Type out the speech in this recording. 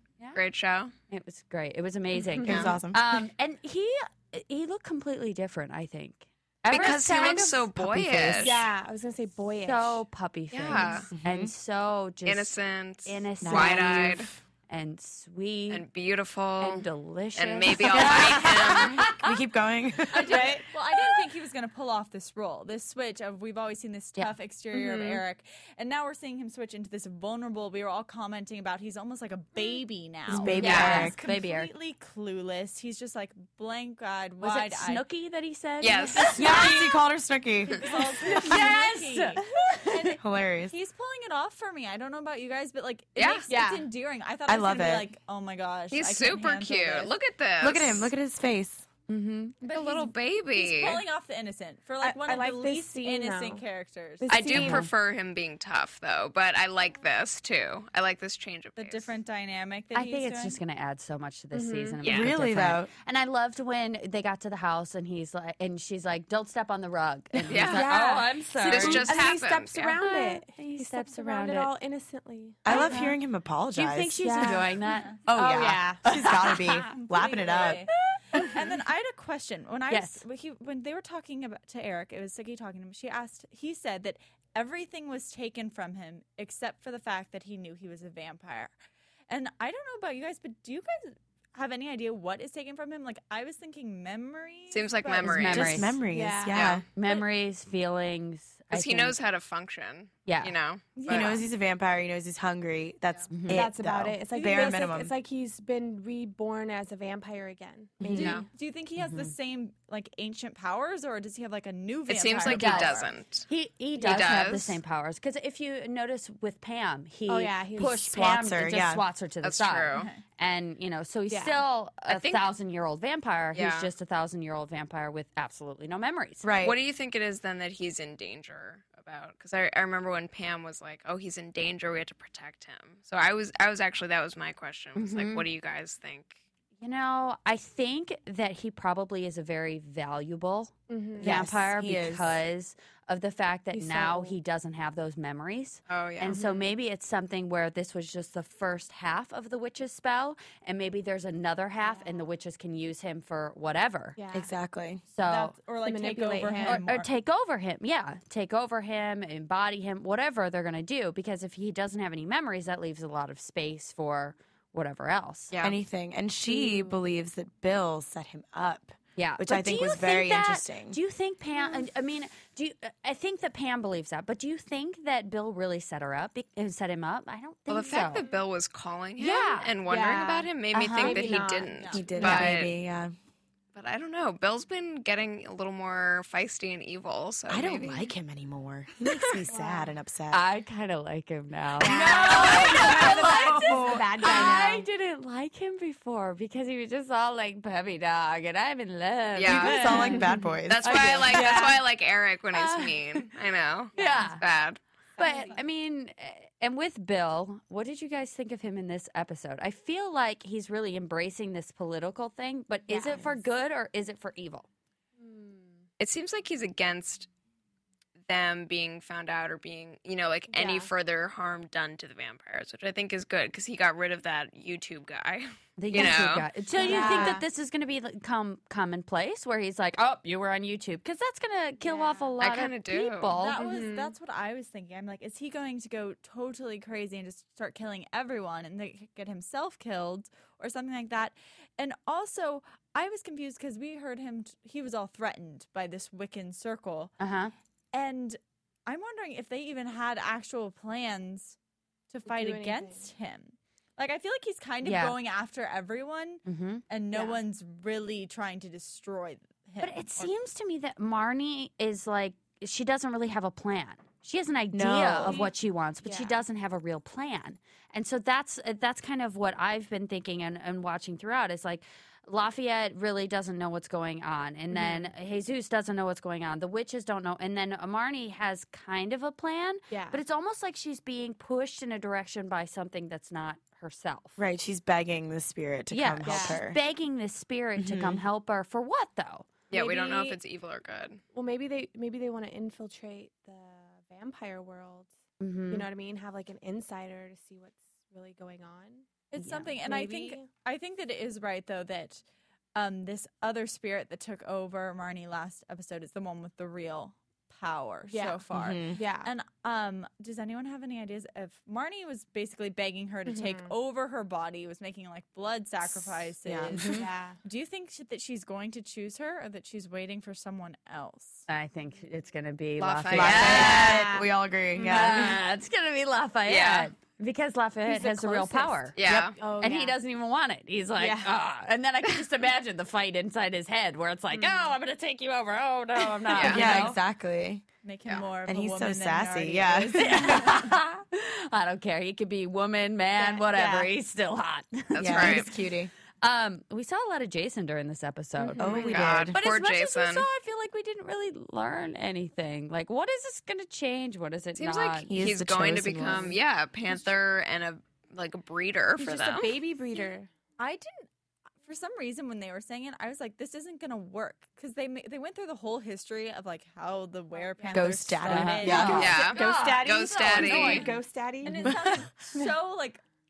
Yeah. Great show. It was great. It was amazing. It was awesome. Um, and he he looked completely different. I think Ever Because he kind looks of so puppy face. boyish. Yeah, I was gonna say boyish. so puppy face Yeah. and so just Innocent. innocent. Wide eyed. and sweet and, And beautiful. delicious, and maybe I'll like him. Can we keep going. Right? Well, I didn't think he was going to pull off this role, this switch of we've always seen this Yeah. tough exterior Mm-hmm. of Eric, and now we're seeing him switch into this vulnerable. We were all commenting about he's almost Mm. like a baby now. He's baby Yeah. Eric. baby Eric. completely clueless. He's just like blank-eyed, Was it wide-eyed. Snooky that he said? Yes. Yes, he called her Snooki. yes. Hilarious. He's pulling it off for me. I don't know about you guys, but like, it Yeah. makes, Yeah. it's endearing. I thought I I was love gonna it. Be like, oh my gosh, I He's can't super handle cute. this. Look at this. Look at him. Look at his face. a little baby. He's pulling off the innocent for like I- one I of like the this least scene, innocent though. characters. This- I do Yeah. prefer him being tough though, but I like this too. I like this change of the pace. different dynamic that I he's think it's doing. just going to add so much to this season. and Yeah. make it Really, different. though. And I loved when they got to the house and he's like, and she's like, "Don't step on the rug." And he's Yeah. like, Yeah. "Oh, I'm sorry." This just and then he happened. steps yeah. around it. He steps around it it. all innocently. I love hearing him apologize. Do you think she's Yeah. enjoying that? Oh, yeah. She's got to be lapping it up. Completely. and then I had a question when I Yes. when he, when they were talking about to Eric, it was Siggy talking to him. She asked, he said that everything was taken from him except for the fact that he knew he was a vampire. And I don't know about you guys, but do you guys have any idea what is taken from him? Like I was thinking memories. Seems like but- memories. memories. Just memories. Yeah. Yeah. Memories, feelings. I Because he think- knows how to function. Yeah. You know? He But- knows he's a vampire. He knows he's hungry. That's it. That's about though. it. It's like bare basic- minimum. It's like he's been reborn as a vampire again. Mm-hmm. Do, you- Yeah. do you think he has the same like ancient powers, or does he have like a new? Vampire It seems like he does. doesn't. He, he does have the does. same powers because if you notice with Pam, he Oh, yeah, he pushed Pam swats her, and just yeah. swats her to the That's side, true. and you know, so he's Yeah. still a I think- thousand year old vampire. Yeah. He's just a thousand year old vampire with absolutely no memories. right. What do you think it is then that he's in danger about? Because I, I remember when Pam was like, "Oh, he's in danger. We have to protect him." So I was I was actually that was my question. Was like, what do you guys think? You know, I think that he probably is a very valuable vampire Yes, he is. because of the fact that He's now so- he doesn't have those memories. Oh yeah. And so maybe it's something where this was just the first half of the witch's spell, and maybe there's another half, and the witches can use him for whatever. Yeah. Exactly. So, That's, or like take manipulate over him. him, or, or take over him. Yeah, take over him, embody him, whatever they're going to do. Because if he doesn't have any memories, that leaves a lot of space for whatever else. yeah. Anything. And she believes that Bill set him up. Yeah, Which But I think do you was very that- interesting. Do you think Pam? and- I mean, do you, I think that Pam believes that? But do you think that Bill really set her up? and Set him up? I don't think Well, the so. fact that Bill was calling him Yeah. and wondering Yeah. about him made me Uh-huh. think Maybe that not. he didn't. He did, But, maybe. Yeah. but I don't know. Bill's been getting a little more feisty and evil. So I don't maybe- like him anymore. He makes me sad and upset. I kind of like him now. He's the bad guy I now. didn't like him before because he was just all like puppy dog, and I'm in love. Yeah. It's all like bad boys. That's why I, like. That's why I like Eric when he's mean. I know. Yeah. It's bad. But I mean, eh, and with Bill, what did you guys think of him in this episode? I feel like he's really embracing this political thing, but is it for good or is it for evil? It seems like he's against them being found out or being, you know, like any Yeah. further harm done to the vampires, which I think is good because he got rid of that YouTube guy. The You YouTube know? guy. So you think Yeah. that this is going to be like, com- commonplace, where he's like, "Oh, you were on YouTube," because that's going to kill off a lot kinda of do. people. That was that's what I was thinking. I'm like, is he going to go totally crazy and just start killing everyone and then get himself killed or something like that? And also, I was confused because we heard him; t- he was all threatened by this Wiccan circle, Uh huh. and I'm wondering if they even had actual plans to fight do anything. against him. Like, I feel like he's kind of Yeah. going after everyone, Mm-hmm. and no Yeah. one's really trying to destroy him. But or- it seems to me that Marnie is like she doesn't really have a plan. She has an idea No. of what she wants, but she Yeah. doesn't have a real plan. And so that's uh, that's kind of what I've been thinking and, and watching throughout is like Lafayette really doesn't know what's going on. And Mm-hmm. then Jesus doesn't know what's going on. The witches don't know. And then Marnie has kind of a plan. Yeah. But it's almost like she's being pushed in a direction by something that's not herself. Right. She's begging the spirit to yeah. come help she's her. Mm-hmm. begging the spirit to come help her. For what though? Yeah, we don't know if Maybe- it's evil or good. Well, maybe they maybe they want to infiltrate the vampire world. Mm-hmm. You know what I mean? Have like an insider to see what's really going on. It's Yeah. something, and I think Maybe. I think that it is right though that um, this other spirit that took over Marnie last episode is the one with the real power Yeah. so far. Mhm. Mm-hmm. Yeah. And um, does anyone have any ideas if Marnie was basically begging her to take over her body, was making like blood sacrifices? Mm-hmm. Mm-hmm. Mm-hmm. yeah. Do you think sh- that she's going to choose her, or that she's waiting for someone else? I think it's going to be Lafayette. Lafayette. We all agree. Yeah. Ah, it's gonna be Lafayette Yeah. because Lafayette He's the has the real closest. power. Yeah. Oh, and he yeah. doesn't even want it. He's like, ah. And then I can just imagine the fight inside his head where it's like, oh, I'm going to take you over. Oh, no, I'm not. Yeah. you Yeah, know? exactly. Make him more of And a he's woman so than he sassy. already Yeah. is. I don't care. He could be woman, man, Yeah, whatever. yeah. He's still hot. That's yeah, right. He's cutie. Um, we saw a lot of Jason during this episode. Oh, we did. But poor as much Jason. as we saw, I feel like we didn't really learn anything. Like, what is this going to change? What is it Seems not? like He is he's the going to chosen become one. yeah, a panther and a like a breeder He's for just them. a baby breeder. I didn't. For some reason, when they were saying it, I was like, "This isn't gonna work," because they ma- they went through the whole history of like how the were panther Ghost daddy. started. Oh, Yeah. Ghost- Yeah. Ghost daddy. Ghost No, I daddy. go- Ghost daddy. and it sounded so like